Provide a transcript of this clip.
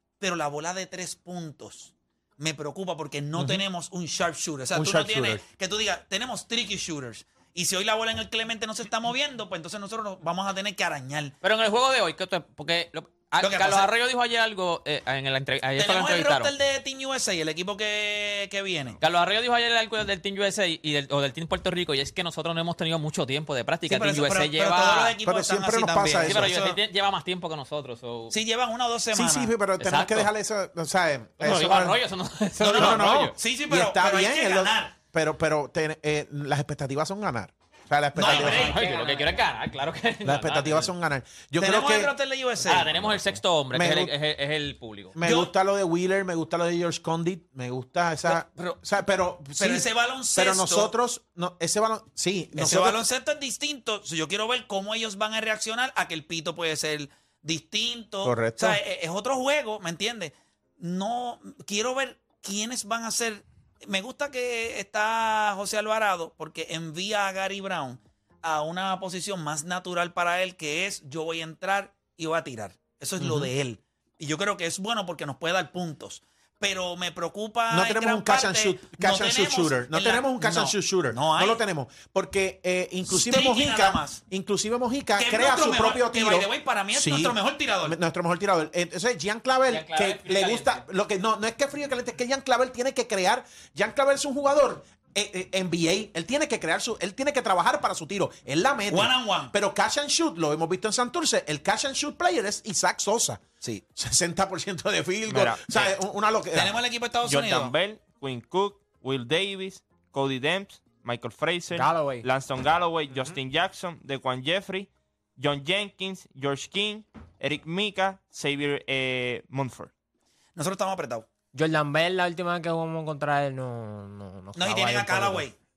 pero la bola de tres puntos me preocupa porque no tenemos un sharpshooter. O sea, Un tú no tienes que tú digas, tenemos tricky shooters. Y si hoy la bola en el Clemente no se está moviendo, pues entonces nosotros nos vamos a tener que arañar. Pero en el juego de hoy, ¿qué tú- porque lo- ah, Lo que Carlos pasa- Arroyo dijo ayer algo eh, en la entre- ayer fue que lo Tenemos el roster de Team USA, el equipo que, que viene. Carlos Arroyo dijo ayer algo del Team USA y del, o del Team Puerto Rico y es que nosotros no hemos tenido mucho tiempo de práctica. Sí, pero, Team eso- USA pero- pero todos los lleva... equipos Pero están siempre así nos pasa también. Sí, eso. pero Eso- lleva más tiempo que nosotros. so- Sí, llevan una o dos Sí, semanas. sí, pero tenemos Exacto. que dejarle eso, o sea, No, eso- Arroyo, eso no, eso No, no. Sí, sí, y pero, está pero bien, hay que los- ganar. pero, pero eh, las expectativas son ganar. O sea, las No expectativas, break. Ay, yo lo que quiero es ganar, claro que las expectativas son ganar. Yo creo Tenemos el que roster de USA. Ah, tenemos el sexto hombre, Me que es el, gu- es el- es el público. me Yo- gusta lo de Wheeler, me gusta lo de George Condit, me gusta esa, Pero- o sea, pero, pero sí, ese baloncesto- pero nosotros, no, ese balón, sí, Ese nosotros, baloncesto es distinto. So, Yo quiero ver cómo ellos van a reaccionar a que el pito puede ser distinto. Correcto. O sea, e- es, otro juego, ¿me entiendes? No, quiero ver quiénes van a ser. Me gusta que está José Alvarado porque envía a Gary Brown a una posición más natural para él, que es yo voy a entrar y voy a tirar. Eso es lo de él. Y yo creo que es bueno porque nos puede dar puntos. Pero me preocupa. no en tenemos un catch and shoot, no and shoot shooter. No la- tenemos un catch and shoot shooter. No, lo tenemos. Porque eh, inclusive Mojica, inclusive Mojica Que crea su mejor- propio que, tiro. by the way, para mí es nuestro mejor tirador. Nuestro mejor tirador. Entonces, Jean Clavel, Jean Clavel, que le gusta, caliente. lo que no, no es que frío y caliente, es que Jean Clavel tiene que crear. Jean Clavel es un jugador NBA. Él tiene que crear su, él tiene que trabajar para su tiro. Él la mete. One and one. Pero catch and shoot, lo hemos visto en Santurce, el catch and shoot player es Isaac Sosa. Sí. 60% de field goal. Mira, o sea, es una loquera. Tenemos el equipo de Estados Jordan Unidos. Bell, Quinn Cook, Will Davis, Cody Demps, Michael Fraser, Galloway. Lanston Galloway, Justin Jackson, DeQuan Jeffrey, John Jenkins, George King, Eric Mika, Xavier eh, Munford. Nosotros estamos apretados. Jordan Bell, la última vez que jugamos contra él, no. No, no, No, y tienen a Callaway.